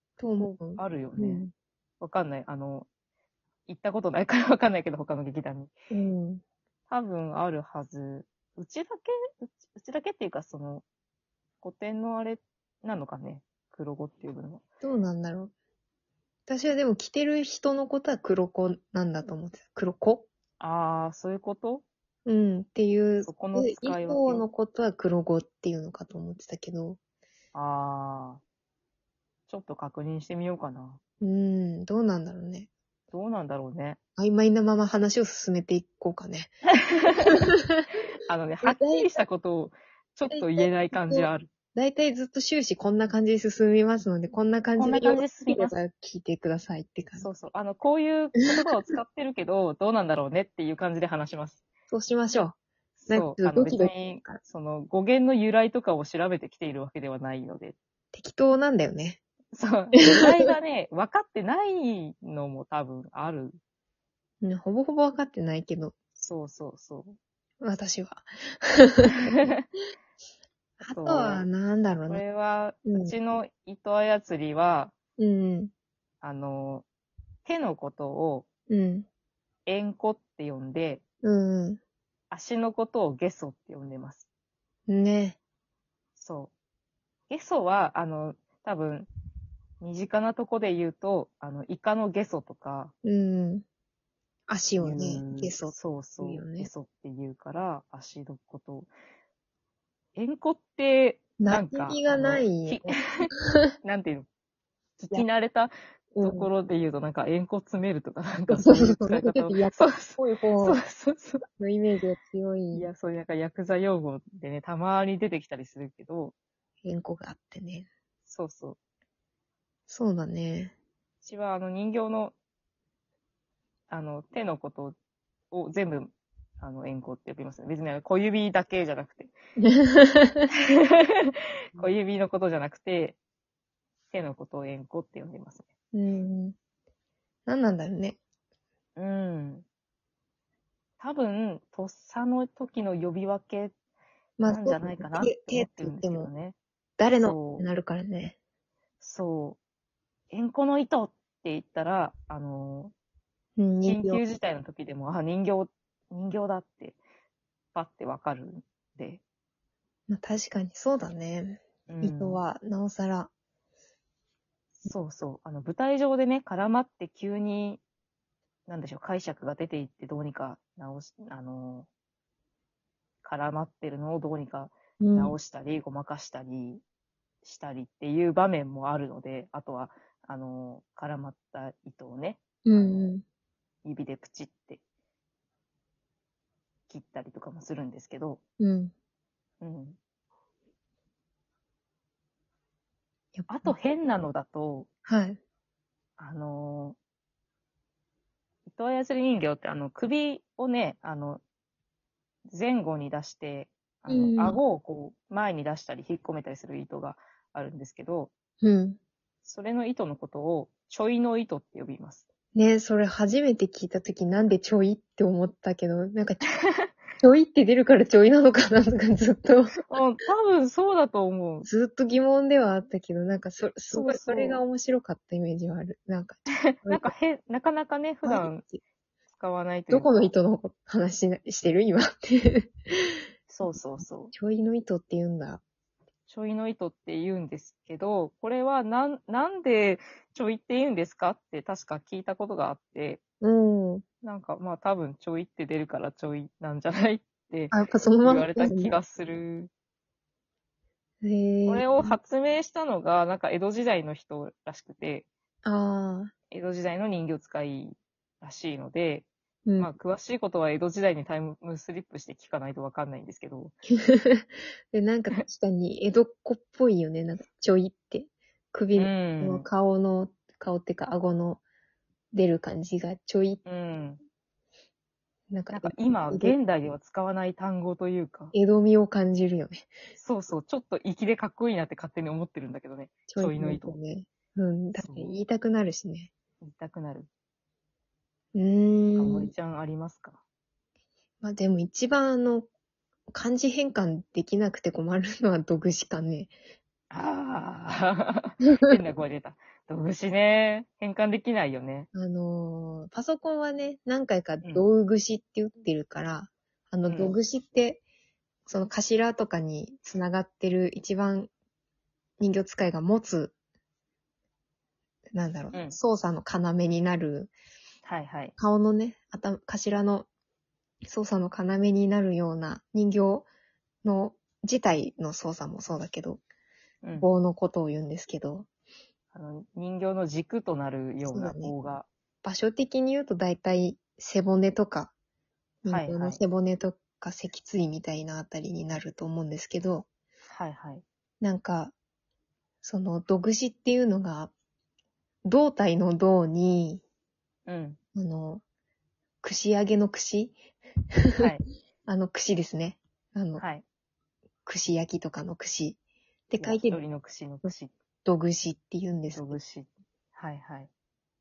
とと思こう。あるようね。ん。わ、かんない。あの、行ったことないからわかんないけど、他の劇団に。うん。多分あるはず。うちだけうちうちだけっていうか、その、古典のあれなのかね。黒子って呼ぶのは。どうなんだろう。私はでも着てる人のことは黒子なんだと思ってた。黒子ああ、そういうことうん。っていう、そこの使い分け以降のことは黒子っていうのかと思ってたけど、ああ。ちょっと確認してみようかな。うん、どうなんだろうね。どうなんだろうね。曖昧なまま話を進めていこうかね。あのね、はっきりしたことをちょっと言えない感じはある。だいたいずっと終始こんな感じで進みますので、こんな感じこんなで感じで進みますよろしければ聞いてくださいって感じ。そうそう。あの、こういう言葉を使ってるけ ど、どうなんだろうねっていう感じで話します。そうしましょなんかそう。あの、ドキ別ドキに、その語源の由来とかを調べてきているわけではないので。う。適当なんだよね。 そう。由来がね、分かってないのも多分ある。うんほぼほぼ分かってないけど、そうそうそう。私は。あそとうは、なんだろうこね。れは、うんうちの糸あやつりは、うん。あの、手のことをうん。縁故って呼んで、う足のことをゲソって呼んでます。ん。ね。そう。ゲソは、あの、多分、身近なとこで言うと、あの、イカのゲソとか、うん。足をうねん、ゲソ。そうそ言うよう。ねゲソって言うから、足のこと。縁故って、なんか馴染みがないよねあ のきなんていうの聞き慣れたところ。ろで言うと、なんか、円弧詰めるとか、なんか、そそううそうい使そうう。ないんかち方ょっをと。やっそうぽい方そうそうそう。のイメージが強いいや、そういうなんか、ヤクザ用語でね、たまに出てきたりするけど、変更があってね。そうそう。うそう だね。ちは、あの、人形の、あの、手のことを全部、あの、円弧って呼びますね。別に、あの小指だけじゃなく て。小指のことじゃなくて、手のことを円弧って呼んでますね。うん。何なんだろうね。うん。多分、とっさの時の呼び分けまあ、なんじゃないかなって手手思っってて言るんですけどっても、ね。誰のそうってなるからね。そう。円弧の糸って言ったら、あの、うん、人緊急形。事態の時でも、あ、人形、人形だって、パってわかるんで。まあ、確かにそうだね。うん糸。は、なおさら。そうそう。あの、舞台上でね、絡まって急に、なんでしょう、解釈が出ていって、どうにか直し、あの、絡まってるのをどうにかうん直したり、ごまかしたりしたりっていう場面もあるので、あとは、あの、絡まった糸をね、うんうん。指でプチって切ったりとかもするんですけど、うん。うん。やっぱあと、変なのだと、はい。あのー、糸あやすり人形ってあの首をね、あの、前後に出して、あの、うん顎をこう前に出したり引っ込めたりする糸があるんですけど、うん。それの糸のことをちょいの糸って呼びます。ねそれ初めて聞いたときなんでちょいって思ったけど、 なんかちょ、ちょいって出るからちょいなのかなとか ずっと、うん、多分そうだと思う。ずっと疑問ではあったけど、なんかそ、すごそうい、そそうれが面白かったイメージはある。なんか、なんかへ、なかなかね、普段使わないというどかこの糸の話しなしてる今って。 そうそうそう。ちょいの糸って言うんだ。ちょいの糸って言うんですけど、これはなん、なんでちょいって言うんですかって確か聞いたことがあって、うん。なんかまあ多分ちょいって出るからちょいなんじゃないってあ、やっぱその言まま。われた気がする。へー。これを発明したのがなんか江戸時代の人らしくて、ああ。江戸時代の人形使いらしいので、うん。まあ詳しいことは江戸時代にタイムスリップして聞かないとわかんないんですけど、 で、なんか確かに江戸っ子っぽいよね。なんかちょいって。首うのん。顔の、顔っていうか顎の出る感じがちょい。うん。なんかなんか今、江戸現代では使わない単語というか、江戸味を感じるよね。そうそう、ちょっと粋でかっこいいなって勝手に思ってるんだけどね。ちょいのちょ糸ね。うん。だって言いたくなるしね。言いたくなる。うーかんもり。ちゃんありますかまあでも一番あの、漢字変換できなくて困るのは毒し かね。ああ、 変な声出た。毒しね。変換できないよね。あのーパソコンはね、何回かん道具しって打ってるから、うあの、ん道具しって、その頭とかにつながってる一番人形使いが持つなんだろう、うん操作の要になる、はいはい。顔のね、頭、頭の操作の要になるような人形の自体の操作もそうだけど、うん、棒のことを言うんですけど、あの人形の軸となるようなそうだね棒が、場所的に言うと大体背骨とか、人はいはい形の背骨とか脊椎みたいなあたりになると思うんですけど、はいはい。なんか、その、独自っていうのが、胴体の胴に、 うん。あの、串上げの串はい。あの、串ですね。あの、はい。串焼きとかの串。って書いて一、人の串の串、土串って言うんですの。串。はいはい。